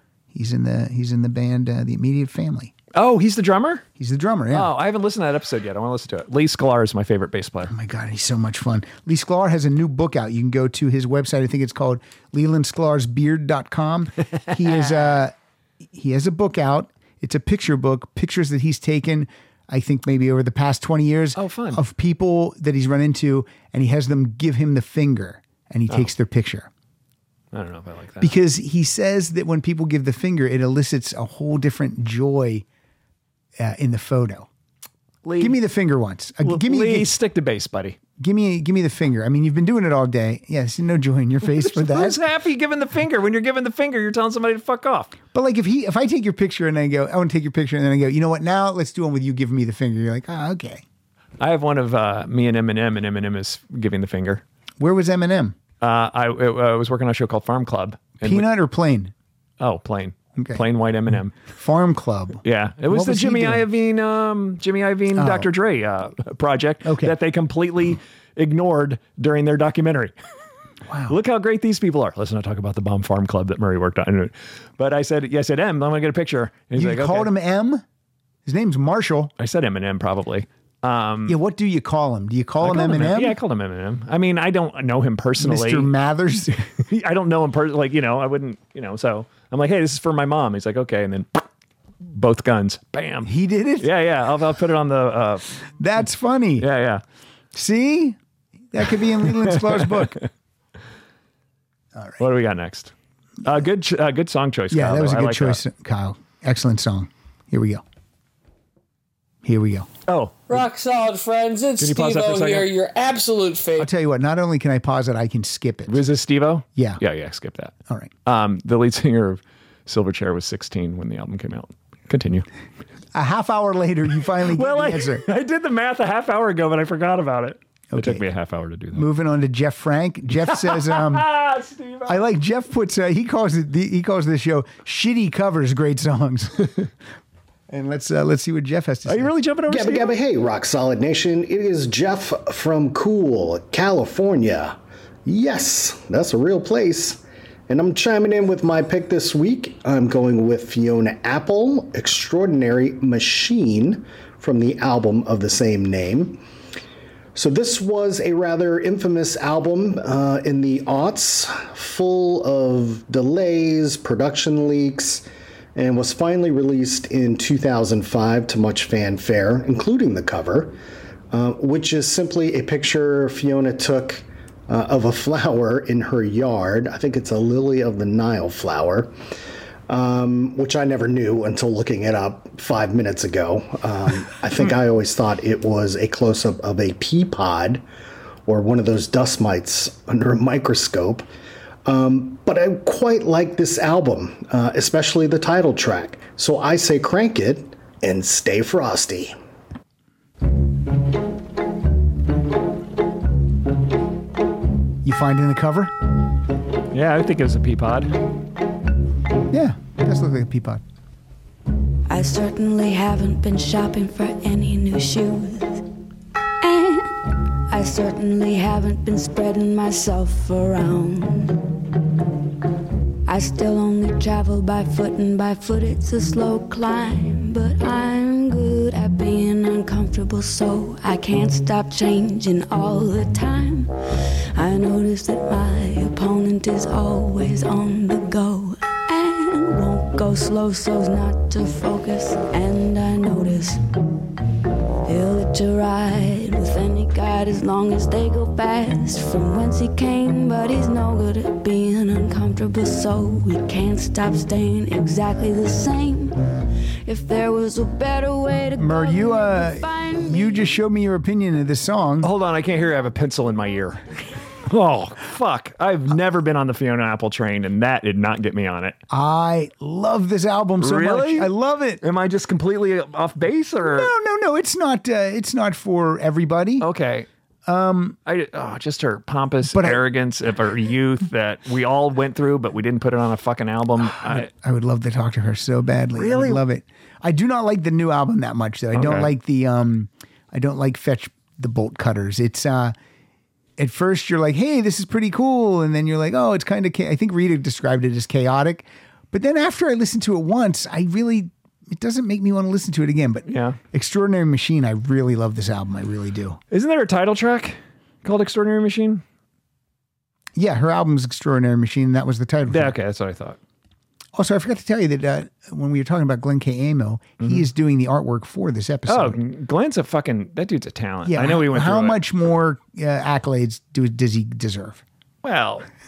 He's in the he's in the band uh, the immediate family. Oh, he's the drummer? He's the drummer. Yeah. Oh, I haven't listened to that episode yet. I want to listen to it. Lee Sklar is my favorite bass player. Oh my God, he's so much fun. Lee Sklar has a new book out. You can go to his website. I think it's called lelandsklar'sbeard.com. He is uh he has a book out. It's a picture book, pictures that he's taken, I think maybe over the past 20 years oh, fun. of people that he's run into and he has them give him the finger and he Oh. takes their picture. I don't know if I like that. Because he says that when people give the finger, it elicits a whole different joy uh, in the photo. Lee, Give me the finger once. Uh, L- give me Lee, stick to bass, buddy. Give me, give me the finger. I mean, you've been doing it all day. Yes, no joy in your face for that. Who's happy giving the finger? When you're giving the finger, you're telling somebody to fuck off. But like, if he, if I take your picture and I go, I want to take your picture, and then I go, you know what? Now let's do one with you giving me the finger. You're like, ah, okay. I have one of uh, me and Eminem, and Eminem is giving the finger. Where was Eminem? Uh, I, I was working on a show called Farm Club. and we- Peanut or plain? oh, plain, Okay. plain white Eminem. Farm Club. Yeah, it was What the was he Jimmy doing? Iovine, um, Jimmy Iovine, Oh. Dr. Dre uh, project that they completely ignored during their documentary. Wow. Look how great these people are. Let's not talk about the bomb farm club that Murray worked on. But I said, yes, I said, M, I'm going to get a picture. And he's you like, called okay. him M. His name's Marshall. I said Eminem probably. Um, Yeah. What do you call him? Do you call him I called Eminem? Yeah, I called him Eminem. I mean, I don't know him personally. Mr. Mathers. I don't know him personally. Like, you know, I wouldn't, you know, so I'm like, hey, this is for my mom. He's like, okay. And then both guns, bam. He did it? Yeah, yeah. I'll, I'll put it on the. Uh, That's funny. Yeah, yeah. See, that could be in Leland Sklar's book. What do we got next? Uh, good, ch- uh, good song choice. Yeah, Kyle, that was a though. I good like choice, Kyle. Excellent song. Here we go. Here we go. Oh, Rock solid, friends. It's Can you pause Steve that for a O second? here, your absolute favorite. I'll tell you what. Not only can I pause it, I can skip it. Was this Stevo? Yeah. Yeah, yeah. Skip that. All right. Um, the lead singer of Silverchair was 16 when the album came out. Continue. A half hour later, you finally get the answer. I did the math a half hour ago, but I forgot about it. It took me a half hour to do that. Moving on to Jeff Frank. Jeff says, um, "I like Jeff puts. Uh, he calls it. The, he calls this show shitty covers great songs." and let's uh, let's see what Jeff has to say. Are you really jumping Gabba Gabba Hey, Rock Solid Nation. It is Jeff from Cool, California. Yes, that's a real place. And I'm chiming in with my pick this week. I'm going with Fiona Apple, Extraordinary Machine, from the album of the same name. So, this was a rather infamous album uh, in the aughts, full of delays, production leaks, and was finally released in 2005 to much fanfare, including the cover, uh, which is simply a picture Fiona took uh, of a flower in her yard. I think it's a lily of the Nile flower, um, which I never knew until looking it up five minutes ago. Um, I think I always thought it was a close up of a pea pod or one of those dust mites under a microscope. Um, but I quite like this album, uh, especially the title track. So I say crank it and stay frosty. You find in the cover? Yeah, I think it was a pea pod. Yeah, it does look like a pea pod. I certainly haven't been shopping for any new shoes. And I certainly haven't been spreading myself around. I still only travel by foot, and by foot it's a slow climb. But I'm good at being uncomfortable, so I can't stop changing all the time. I notice that my opponent is always on the go and won't go slow so's not to focus. And I notice he'll let you ride with any guide as long as they go fast from whence he came. But he's no good at being uncomfortable, so we can't stop staying exactly the same. If there was a better way to Mer, you uh, you just showed me your opinion of this song. Hold on, I can't hear. I have a pencil in my ear. Oh fuck! I've never been on the Fiona Apple train, and that did not get me on it. I love this album so Really? much. I love it. Am I just completely off base, or No, no, no. It's not. Uh, it's not for everybody. Okay. Um, I oh, just her pompous arrogance of her youth that we all went through, but we didn't put it on a fucking album. I, I would love to talk to her so badly. Really, I would love it. I do not like the new album that much, though. I Okay. don't like the um, I don't like fetch the bolt cutters. It's uh, at first you're like, hey, this is pretty cool, and then you're like, oh, it's kind of. Cha-. I think Rita described it as chaotic, but then after I listened to it once, I really it doesn't make me want to listen to it again. But yeah, extraordinary machine. I really love this album. I really do. isn't there a title track called "Extraordinary Machine"? Yeah, her album's Extraordinary Machine. That was the title. Yeah, okay, that's what I thought. Also, I forgot to tell you that uh, when we were talking about Glenn K. Amo, he is doing the artwork for this Mm-hmm. Oh, episode. Glenn's a fucking that dude's a talent. I know how- we went How through it. much more uh, accolades do, does he deserve? Well,